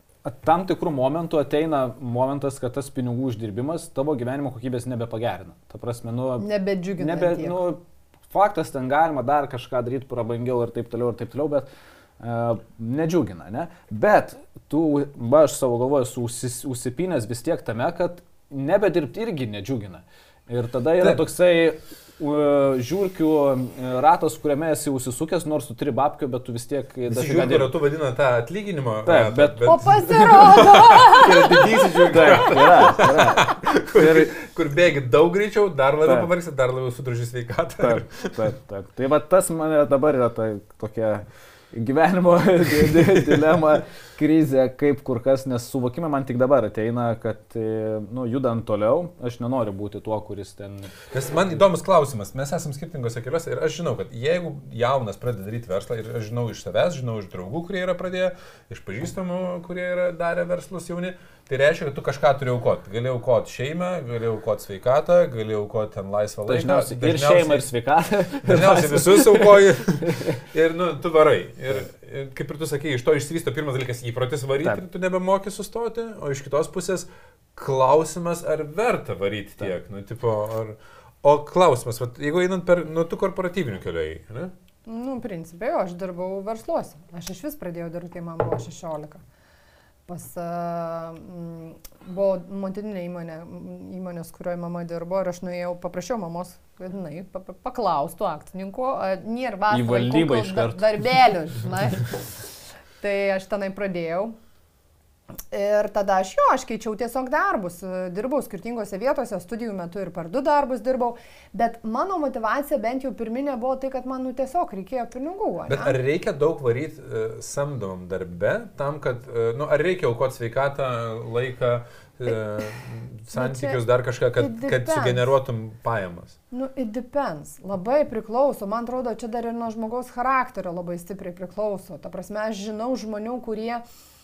tam tikrų momentų ateina momentas, kad tas pinigų uždirbimas tavo gyvenimo kokybės nebepagerina. Ta prasme, nu, Nebedžiugina. Nebe, tiek. nu, faktas, ten galima dar kažką daryti prabangiau ir taip toliau ir taip toliau, bet uh, nedžiugina, ne? Bet tu, va, aš savo galvoju, esu užsis- užsipinęs vis tiek tame, kad nebedirbti irgi nedžiugina. Ir tada yra Taip. toksai žiūrkių uh, ratas, kuriame esi užsisukęs, nors tu turi babkių, bet tu vis tiek... Visi dažnai žiūri, dirbi. kur tu vadina tą atlyginimą. Taip, ratą, bet- O pasirodo. yra didysis yra, yra. kur, kur bėgi daug greičiau, dar labiau pavargsi, dar labiau sudražys sveikatą. Taip, taip, taip. Tai va tas mane dabar yra ta tokia gyvenimo di- di- dilema, krizė, kaip kur kas, nes suvokime man tik dabar ateina, kad, e, nu, judant toliau, aš nenoriu būti tuo, kuris ten... Nes man įdomus klausimas, mes esame skirtingose keliuose ir aš žinau, kad jeigu jaunas pradeda daryti verslą ir aš žinau iš savęs, žinau iš draugų, kurie yra pradėję, iš pažįstamų, kurie yra darę verslus jauni, tai reiškia, kad tu kažką turi aukoti. Gali aukoti šeimą, gali aukoti sveikatą, gali aukoti ten laisvą laiką. Dažniausiai ir šeimą, ir sveikatą. Dažniausiai visus aukoji ir nu, tu varai. Ir, ir kaip ir tu sakei, iš to išsivysto pirmas dalykas įprotis varyti Taip. ir tu nebemoki sustoti, o iš kitos pusės klausimas, ar verta varyti tiek. Nu, tipo, ar, o klausimas, vat, jeigu einant per, nu, tu korporatyvinių keliai, ne? Nu, principai, jo, aš dirbau versluose. Aš iš vis pradėjau dirbti, kai man buvo 16. Pas, mm, buvo motininė įmonė, įmonės, kurioje mama dirbo ir aš nuėjau, paprašiau mamos, kad jinai pa- pa- paklaustų akcininkų, nėra karto. Darbelių, žinai. tai aš tenai pradėjau. Ir tada aš jo, aš keičiau tiesiog darbus, dirbau skirtingose vietose, studijų metu ir per du darbus dirbau, bet mano motivacija bent jau pirminė buvo tai, kad man nu, tiesiog reikėjo pinigų. ane? Bet ar reikia daug varyti uh, samdomam darbe tam, kad, uh, nu, ar reikia aukoti sveikatą, laiką, uh, santykius, dar kažką, kad, kad sugeneruotum pajamas? Nu, it depends. Labai priklauso. Man atrodo, čia dar ir nuo žmogaus charakterio labai stipriai priklauso. Ta prasme, aš žinau žmonių, kurie uh,